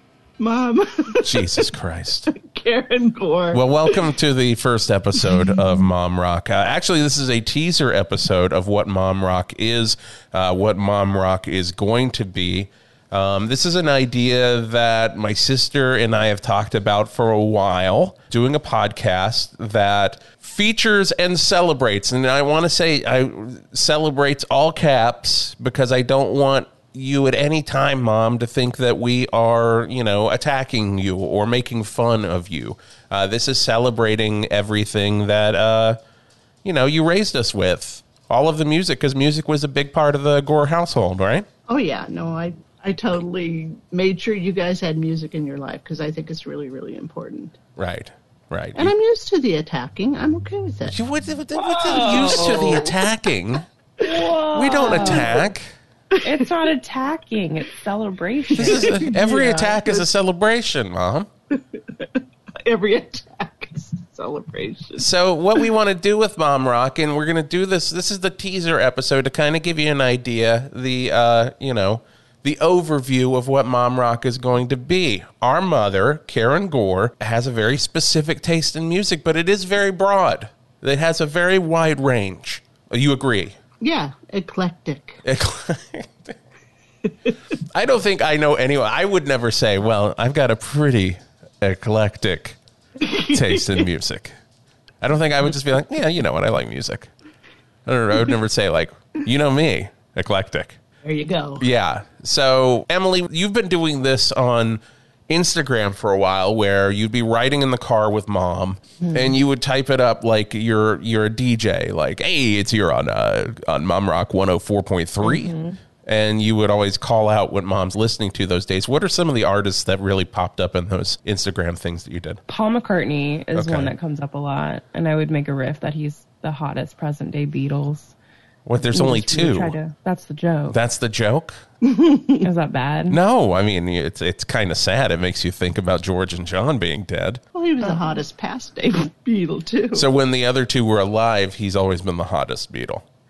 Mom Jesus Christ. Karen Gore. Well, welcome to the first episode of Mom Rock. Uh, actually, this is a teaser episode of what Mom Rock is, uh, what Mom Rock is going to be. Um, this is an idea that my sister and I have talked about for a while, doing a podcast that features and celebrates. And I want to say I celebrates all caps because I don't want you at any time, mom, to think that we are, you know, attacking you or making fun of you. Uh, this is celebrating everything that, uh, you know, you raised us with. All of the music, because music was a big part of the Gore household, right? oh yeah, no, I I totally made sure you guys had music in your life because I think it's really really important. Right, right. And you, I'm used to the attacking. I'm okay with it. you- what- what- what's the use to the attacking? We don't attack. It's not attacking; it's celebration. This is a- every Yeah. attack is a celebration, mom. Every attack is a celebration. So what we want to do with Mom Rock, and we're going to do this. This is the teaser episode to kind of give you an idea, the uh, you know, the overview of what Mom Rock is going to be. Our mother, Karen Gore, has a very specific taste in music, but it is very broad. It has a very wide range. You agree? Yeah, eclectic. I don't think I know anyone. I would never say, well, I've got a pretty eclectic taste in music. I don't think I would just be like, yeah, you know what? I like music. I don't know. I would never say, like, you know me, eclectic. There you go. Yeah. So, Emily, you've been doing this on Instagram for a while where you'd be riding in the car with mom Hmm. and you would type it up like you're you're a DJ like hey it's here on uh, on Mom Rock 104.3 Mm-hmm. and you would always call out what mom's listening to those days. What are some of the artists that really popped up in those Instagram things that you did? Paul McCartney is Okay. one that comes up a lot, and I would make a riff that he's the hottest present day Beatles. What there's only Just really two. try to- that's the joke. That's the joke? is that bad? No, I mean it's it's kind of sad. It makes you think about George and John being dead. Well, he was the hottest past day Beatle too. So when the other two were alive, he's always been the hottest Beatle.